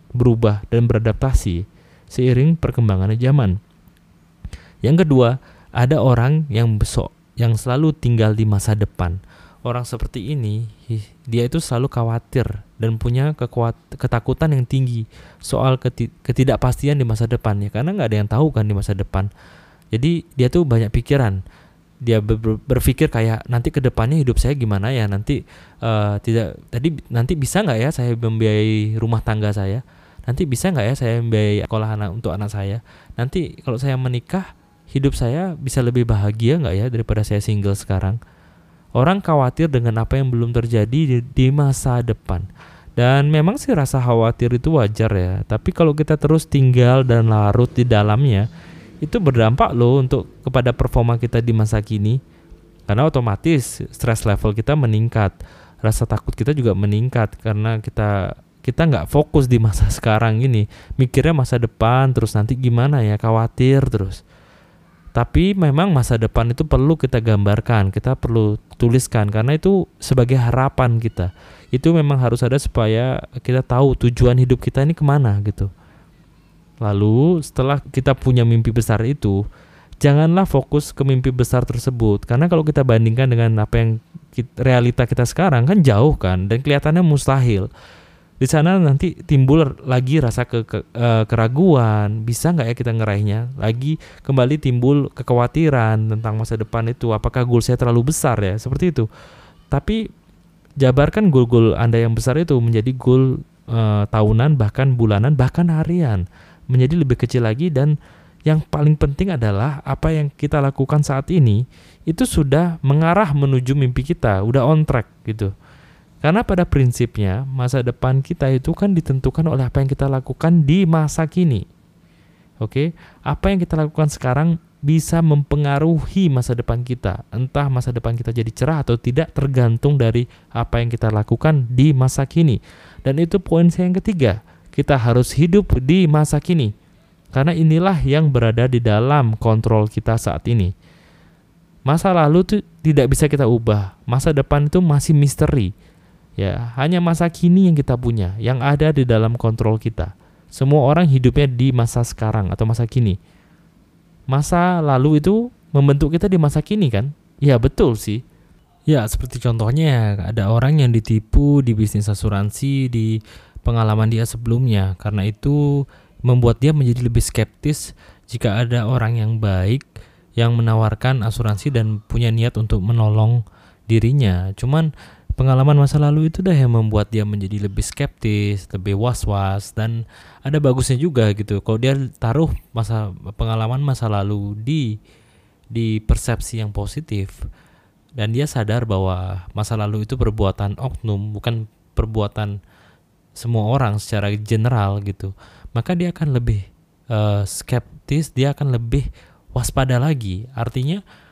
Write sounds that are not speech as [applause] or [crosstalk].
berubah dan beradaptasi seiring perkembangan zaman. Yang kedua, ada orang yang besok yang selalu tinggal di masa depan. Orang seperti ini, dia itu selalu khawatir dan punya kekuat, ketakutan yang tinggi soal ketidakpastian di masa depan ya, karena nggak ada yang tahu kan di masa depan. Jadi dia tuh banyak pikiran. Dia ber berpikir kayak nanti ke depannya hidup saya gimana ya? Nanti uh, tidak tadi nanti bisa nggak ya saya membiayai rumah tangga saya? Nanti bisa nggak ya saya membiayai sekolah anak untuk anak saya? Nanti kalau saya menikah hidup saya bisa lebih bahagia nggak ya daripada saya single sekarang? Orang khawatir dengan apa yang belum terjadi di, di masa depan. Dan memang sih rasa khawatir itu wajar ya. Tapi kalau kita terus tinggal dan larut di dalamnya itu berdampak loh untuk kepada performa kita di masa kini. Karena otomatis stress level kita meningkat rasa takut kita juga meningkat karena kita kita nggak fokus di masa [laughs] sekarang ini. Mikirnya masa depan terus nanti gimana ya khawatir terus tapi memang masa depan itu perlu kita gambarkan kita perlu tuliskan karena itu sebagai harapan kita. Itu memang harus ada supaya kita tahu tujuan hidup kita ini ke mana gitu. Lalu setelah kita punya mimpi besar itu janganlah fokus ke mimpi besar tersebut. Karena kalau kita bandingkan dengan apa yang kita, realita kita sekarang kan jauh kan dan kelihatannya mustahil di sana nanti timbul lagi rasa ke, ke uh, keraguan. Bisa nggak ya kita ngeraihnya? Lagi kembali timbul kekhawatiran tentang masa depan itu. Apakah goal saya terlalu besar ya? Seperti itu. Tapi jabarkan goal-goal anda yang besar itu menjadi goal uh, tahunan bahkan bulanan bahkan harian. Menjadi lebih kecil lagi dan yang paling penting adalah apa yang kita lakukan saat ini itu sudah mengarah menuju mimpi kita udah on track gitu karena pada prinsipnya masa depan kita itu kan ditentukan oleh apa yang kita lakukan di masa kini. Oke, apa yang kita lakukan sekarang bisa mempengaruhi masa depan kita. Entah masa depan kita jadi cerah atau tidak tergantung dari apa yang kita lakukan di masa kini. Dan itu poin saya yang ketiga. Kita harus hidup di masa kini. Karena inilah yang berada di dalam kontrol kita saat ini. Masa lalu itu tidak bisa kita ubah. Masa depan itu masih misteri Ya, hanya masa kini yang kita punya, yang ada di dalam kontrol kita. Semua orang hidupnya di masa sekarang atau masa kini. Masa lalu itu membentuk kita di masa kini kan? Ya, betul sih. Ya, seperti contohnya ada orang yang ditipu di bisnis asuransi di pengalaman dia sebelumnya. Karena itu membuat dia menjadi lebih skeptis jika ada orang yang baik yang menawarkan asuransi dan punya niat untuk menolong dirinya. Cuman pengalaman masa lalu itu dah yang membuat dia menjadi lebih skeptis, lebih was-was dan ada bagusnya juga gitu. Kalau dia taruh masa pengalaman masa lalu di di persepsi yang positif dan dia sadar bahwa masa lalu itu perbuatan oknum bukan perbuatan semua orang secara general gitu. Maka dia akan lebih uh, skeptis, dia akan lebih waspada lagi. Artinya